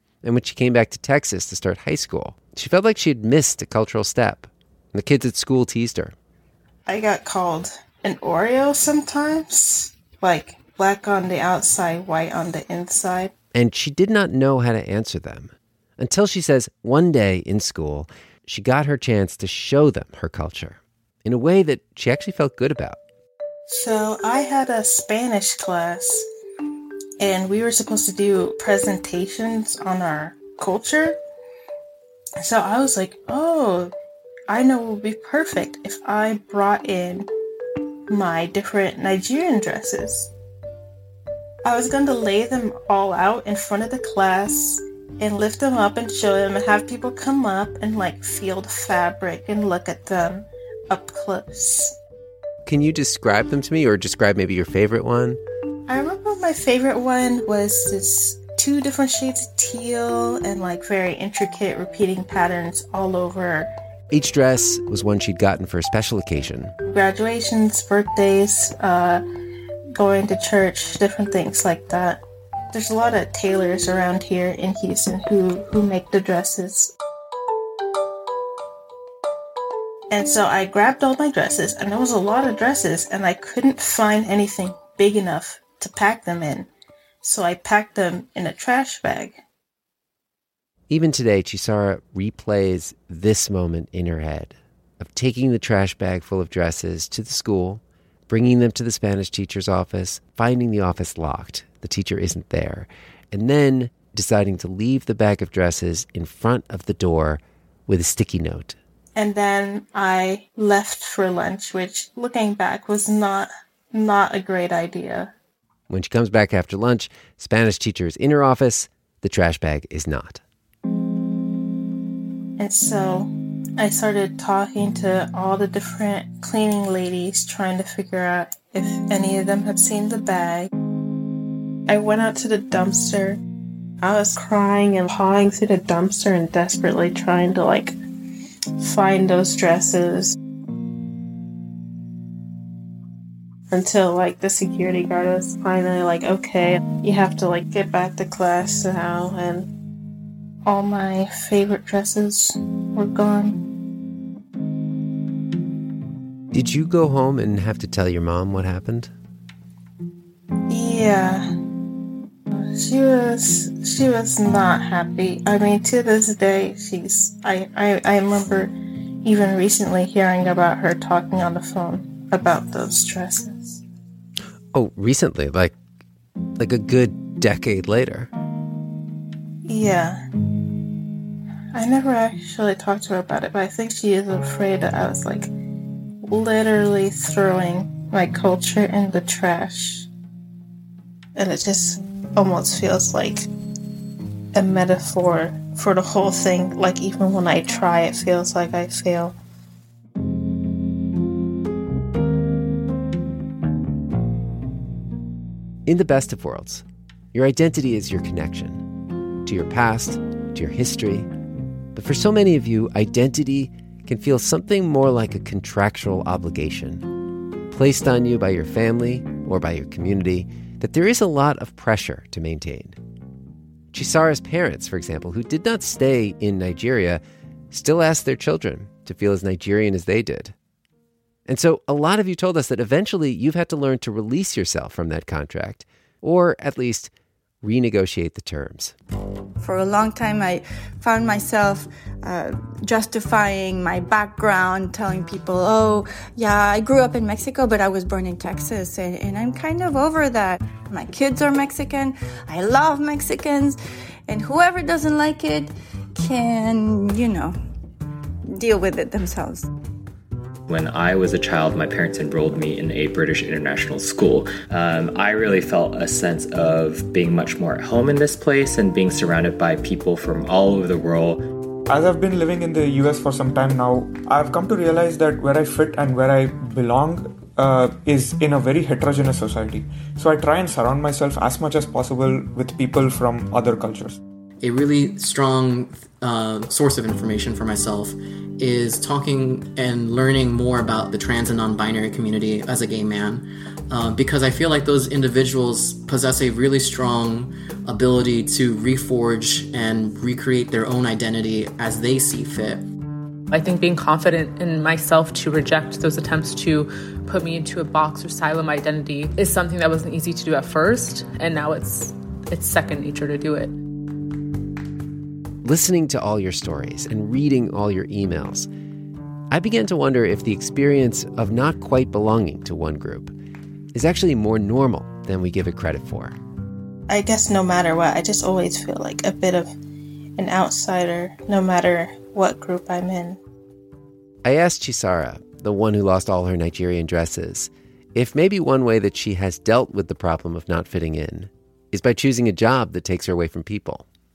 And when she came back to Texas to start high school, she felt like she had missed a cultural step. And the kids at school teased her. I got called an Oreo sometimes, like black on the outside, white on the inside. And she did not know how to answer them until she says one day in school, she got her chance to show them her culture in a way that she actually felt good about. So I had a Spanish class, and we were supposed to do presentations on our culture. So I was like, oh, I know it would be perfect if I brought in my different Nigerian dresses. I was going to lay them all out in front of the class and lift them up and show them and have people come up and like feel the fabric and look at them up close. Can you describe them to me or describe maybe your favorite one? I remember my favorite one was this two different shades of teal and like very intricate repeating patterns all over. Each dress was one she'd gotten for a special occasion. Graduations, birthdays, uh, going to church, different things like that. There's a lot of tailors around here in Houston who, who make the dresses. And so I grabbed all my dresses, and there was a lot of dresses, and I couldn't find anything big enough to pack them in. So I packed them in a trash bag. Even today, Chisara replays this moment in her head of taking the trash bag full of dresses to the school, bringing them to the Spanish teacher's office, finding the office locked, the teacher isn't there, and then deciding to leave the bag of dresses in front of the door with a sticky note and then I left for lunch, which looking back was not not a great idea. When she comes back after lunch, Spanish teacher is in her office, the trash bag is not. And so I started talking to all the different cleaning ladies, trying to figure out if any of them had seen the bag. I went out to the dumpster. I was crying and pawing through the dumpster and desperately trying to like find those dresses until like the security guard was finally like okay you have to like get back to class now and all my favorite dresses were gone. Did you go home and have to tell your mom what happened? Yeah she was she was not happy. I mean, to this day, she's. I I, I remember even recently hearing about her talking on the phone about those dresses. Oh, recently, like like a good decade later. Yeah. I never actually talked to her about it, but I think she is afraid that I was like literally throwing my culture in the trash. And it just almost feels like a metaphor for the whole thing. Like, even when I try, it feels like I fail. In the best of worlds, your identity is your connection to your past, to your history. But for so many of you, identity can feel something more like a contractual obligation placed on you by your family or by your community that there is a lot of pressure to maintain. Chisara's parents, for example, who did not stay in Nigeria, still asked their children to feel as Nigerian as they did. And so a lot of you told us that eventually you've had to learn to release yourself from that contract, or at least renegotiate the terms. For a long time, I found myself uh, justifying my background, telling people, oh, yeah, I grew up in Mexico, but I was born in Texas, and, and I'm kind of over that. My kids are Mexican, I love Mexicans, and whoever doesn't like it can, you know, deal with it themselves. When I was a child, my parents enrolled me in a British international school. Um, I really felt a sense of being much more at home in this place and being surrounded by people from all over the world. As I've been living in the US for some time now, I've come to realize that where I fit and where I belong uh, is in a very heterogeneous society. So I try and surround myself as much as possible with people from other cultures. A really strong uh, source of information for myself is talking and learning more about the trans and non binary community as a gay man. Uh, because I feel like those individuals possess a really strong ability to reforge and recreate their own identity as they see fit. I think being confident in myself to reject those attempts to put me into a box or asylum identity is something that wasn't easy to do at first, and now it's it's second nature to do it. Listening to all your stories and reading all your emails, I began to wonder if the experience of not quite belonging to one group is actually more normal than we give it credit for. I guess no matter what, I just always feel like a bit of an outsider, no matter what group I'm in. I asked Chisara, the one who lost all her Nigerian dresses, if maybe one way that she has dealt with the problem of not fitting in is by choosing a job that takes her away from people.